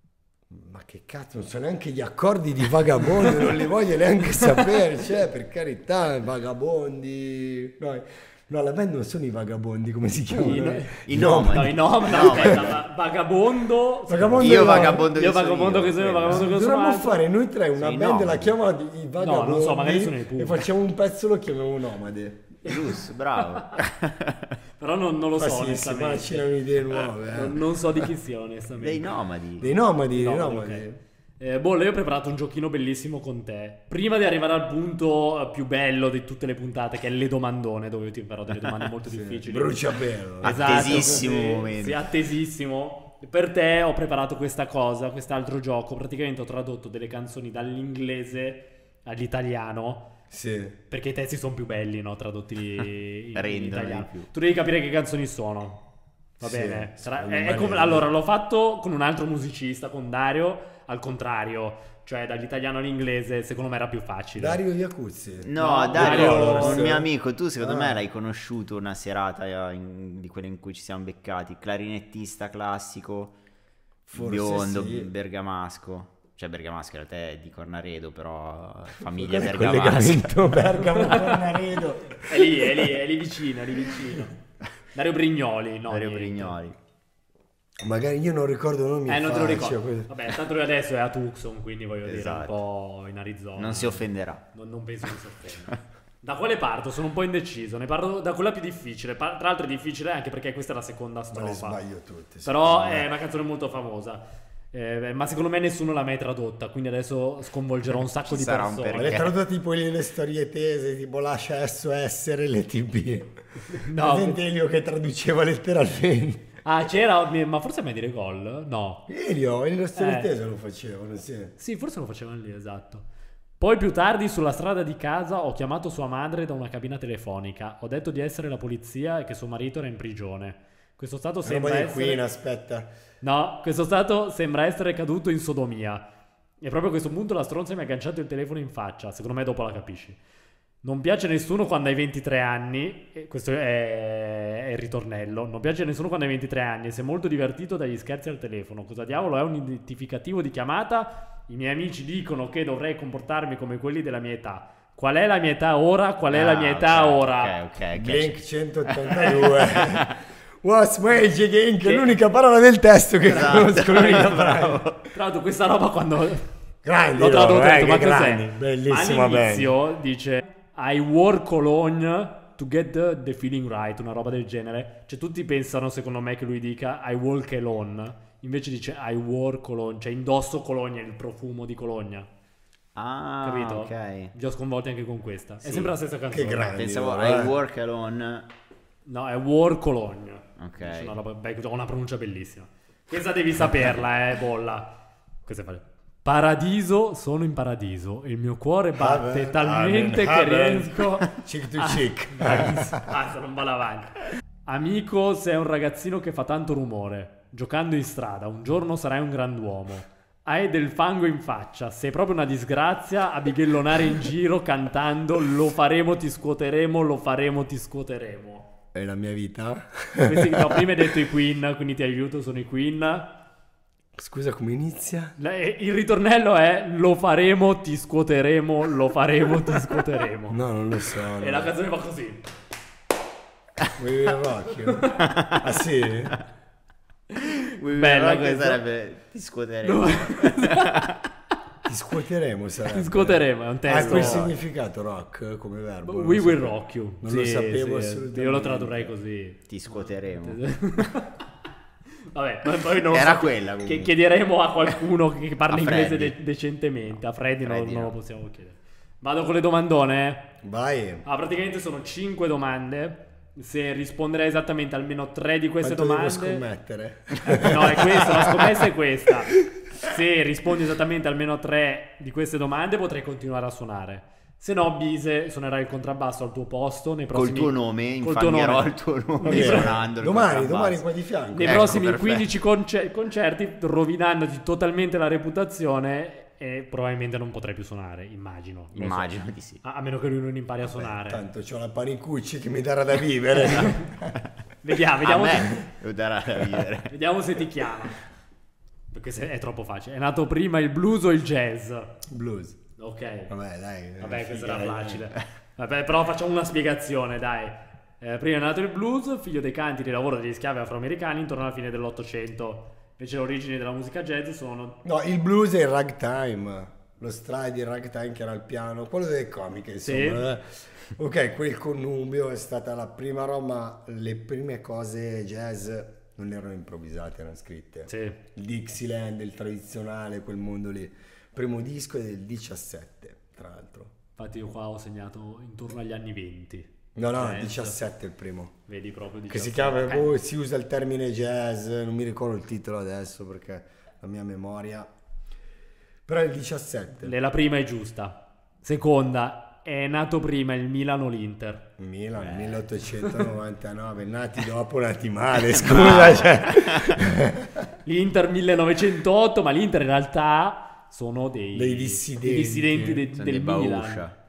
Ma che cazzo, non so neanche gli accordi di vagabondo, non li voglio neanche sapere, cioè, per carità, vagabondi... No, no, la band non sono i vagabondi, come si chiamano? I no- i nomadi. No, i nomadi, No, aspetta, ma vagabondo... Vagabondo Io no. vagabondo che Io vagabondo che sono io, vagabondo che sono Dovremmo fare noi tre una band, la nomadi. chiamano i vagabondi non so, magari sono i Puma. e facciamo un pezzo lo chiamiamo nomade. Giusto, bravo. Però non, non lo Ma so, sì, onestamente. macinano idee nuove. eh. Non, non so di chi sia, onestamente. Dei nomadi. Dei nomadi, dei No, nomadi. ok. Eh, Bolle, io ho preparato un giochino bellissimo con te. Prima di arrivare al punto eh, più bello di tutte le puntate, che è le domandone, dove io ti farò delle domande molto Sì, difficili. Bruciapelo. Esatto, Attesissimo così. momento. Sì, attesissimo. Per te ho preparato questa cosa, quest'altro gioco. Praticamente ho tradotto delle canzoni dall'inglese all'italiano. Sì. Perché i testi sono più belli, no? Tradotti in, in italiano. più. Tu devi capire che canzoni sono. Va Sì, bene? Sarà- è- è come- allora, l'ho fatto con un altro musicista, con Dario, al contrario. Cioè, dall'italiano all'inglese, secondo me era più facile. Dario Iacuzzi. No, No, Dario, Dario- un mio amico, tu secondo me Ah. l'hai conosciuto una serata eh, in- di quelle in cui ci siamo beccati, clarinettista classico, Forse biondo, sì. bergamasco. Cioè bergamasco in realtà è di Cornaredo, però famiglia bergamasca. Bergamo Cornaredo. È lì, è lì, è lì vicino, è lì vicino. Dario Brignoli, no? Dario niente. Brignoli. Magari io non ricordo nomi Eh, non te lo ricordo. Vabbè, tanto lui adesso è a Tucson, quindi voglio dire, Esatto. un po' in Arizona. Non si offenderà. Non, non penso che si offenda. Da quale parto? Sono un po' indeciso. Ne parlo da quella più difficile. Tra l'altro è difficile anche perché questa è la seconda Ma le strofa. sbaglio tutte. Però me. è una canzone molto famosa. Eh, ma secondo me nessuno l'ha mai tradotta. Quindi adesso sconvolgerò un sacco Ci di sarà un persone. Perché. le tradotte tipo le storie tese, tipo lascia esso essere le TB. No, Presente Elio che traduceva letteralmente. Ah, c'era. Ma forse a me dire gol? No. Elio, e le storie Eh. lo facevano, sì. Sì, forse lo facevano lì, esatto. Poi più tardi sulla strada di casa ho chiamato sua madre da una cabina telefonica. Ho detto di essere la polizia e che suo marito era in prigione. Questo stato sembra essere... Queen, aspetta. No, questo stato sembra essere caduto in sodomia. E proprio a questo punto la stronza mi ha agganciato il telefono in faccia. Secondo me dopo la capisci. Non piace a nessuno quando hai 23 anni. questo è, è il ritornello. Non piace a nessuno quando hai 23 anni. E sei molto divertito dagli scherzi al telefono. Cosa diavolo è un identificativo di chiamata? I miei amici dicono che dovrei comportarmi come quelli della mia età. Qual è la mia età ora? Qual è la Ah, mia età ok, ora? Ok, ok. Blink 182. What's magic Inc? È l'unica parola del testo che Esatto, conosco. l'unica bravo. parola. Tra l'altro questa roba quando... Grandi, L'ho tradotto eh, detto, che ma cos'è? grandi. Bellissima. All'inizio dice I wore cologne to get the, the feeling right, una roba del genere. Cioè tutti pensano, secondo me, che lui dica I walk alone. Invece dice I wore cologne, cioè indosso cologne, il profumo di cologna. Ah, Capito? ok. Vi ho sconvolti anche con questa. È Sì. sempre la stessa canzone. Che grande. Pensavo loro, I eh. work alone. No, è wore cologne. Ok. Dice Una, roba, beh, ho una pronuncia bellissima. Questa devi saperla, eh, bolla. Questa è facile. Paradiso, sono in paradiso. Il mio cuore batte Amen, talmente amen, che amen. riesco. Cheek to Ah, bravissimo. Basta, non vado avanti. Amico, sei un ragazzino che fa tanto rumore. Giocando in strada, un giorno sarai un grand'uomo. Hai del fango in faccia, sei proprio una disgrazia a bighellonare in giro cantando lo faremo, ti scuoteremo, lo faremo, ti scuoteremo. È la mia vita. Questi, no, prima hai detto i Queen, quindi ti aiuto, sono i Queen. Scusa, come inizia? Eh, Il ritornello è lo faremo, ti scuoteremo, lo faremo, ti scuoteremo. No, non lo so. E la canzone va così. Vuoi vedere Rocchio? Ah sì? Bella che questa. sarebbe ti scuoteremo. Ti scuoteremo, sarebbe. Ti scuoteremo, è un Ha testo. quel significato rock come verbo. We lo will sapevo. rock you. Non lo Sì, sapevo sì, assolutamente. Io lo tradurrei così. Ti scuoteremo. Vabbè, poi- poi non Era so- quella, Che chiederemo a qualcuno che parla inglese de- decentemente. A Freddy, non- Freddy non, no. lo possiamo chiedere. Vado con le domandone. eh. Vai. Ah, praticamente sono 5 domande. Se risponderei esattamente almeno 3 di queste Quanto devo domande. scommettere? No, è questa, la scommessa è questa. Se rispondi esattamente almeno a 3 di queste domande, potrei continuare a suonare. Se no, Bise suonerai il contrabbasso al tuo posto nei Col prossimi tuo nome, col tuo infangherò nome. il tuo nome bene. suonando Domani, domani qua di fianco. nei Ecco, prossimi perfetto. 15 conce- concerti, rovinandoti totalmente la reputazione e probabilmente non potrai più suonare, immagino. Non so. Immagino di sì. A, a meno che lui non impari a suonare. Tanto c'ho la panicucci che mi darà da vivere. Vediamo, vediamo, a se, darà da vivere. vediamo se ti chiama. Perché se- è troppo facile. È nato prima il blues o il jazz? Blues. Ok. Vabbè, dai. Vabbè, questa era facile. Vabbè, però facciamo una spiegazione, dai. Eh, prima è nato il blues, figlio dei canti di lavoro degli schiavi afroamericani intorno alla fine dell'Ottocento. Invece le origini della musica jazz sono... No, il blues è il ragtime. Lo stride, il ragtime che era al piano. Quello delle comiche, Sì. insomma. eh. Ok, quel connubio è stata la prima roba. Le prime cose jazz non erano improvvisate, erano scritte. Sì. Il Dixieland, il tradizionale, quel mondo lì. Primo disco è del 17, tra l'altro. Infatti io qua ho segnato intorno agli anni 20. No, no, Jazz. 17 è il primo. Vedi proprio Che si 17. chiama, boh, si usa il termine jazz, non mi ricordo il titolo adesso perché la mia memoria. Però è il 17. le- La prima è giusta. Seconda, è nato prima il Milan o l'Inter. Milan 1899, nati dopo, nati male, scusa. cioè. L'Inter 1908, ma l'Inter in realtà sono dei, Dei dissidenti. dei dissidenti de- del dei Milan.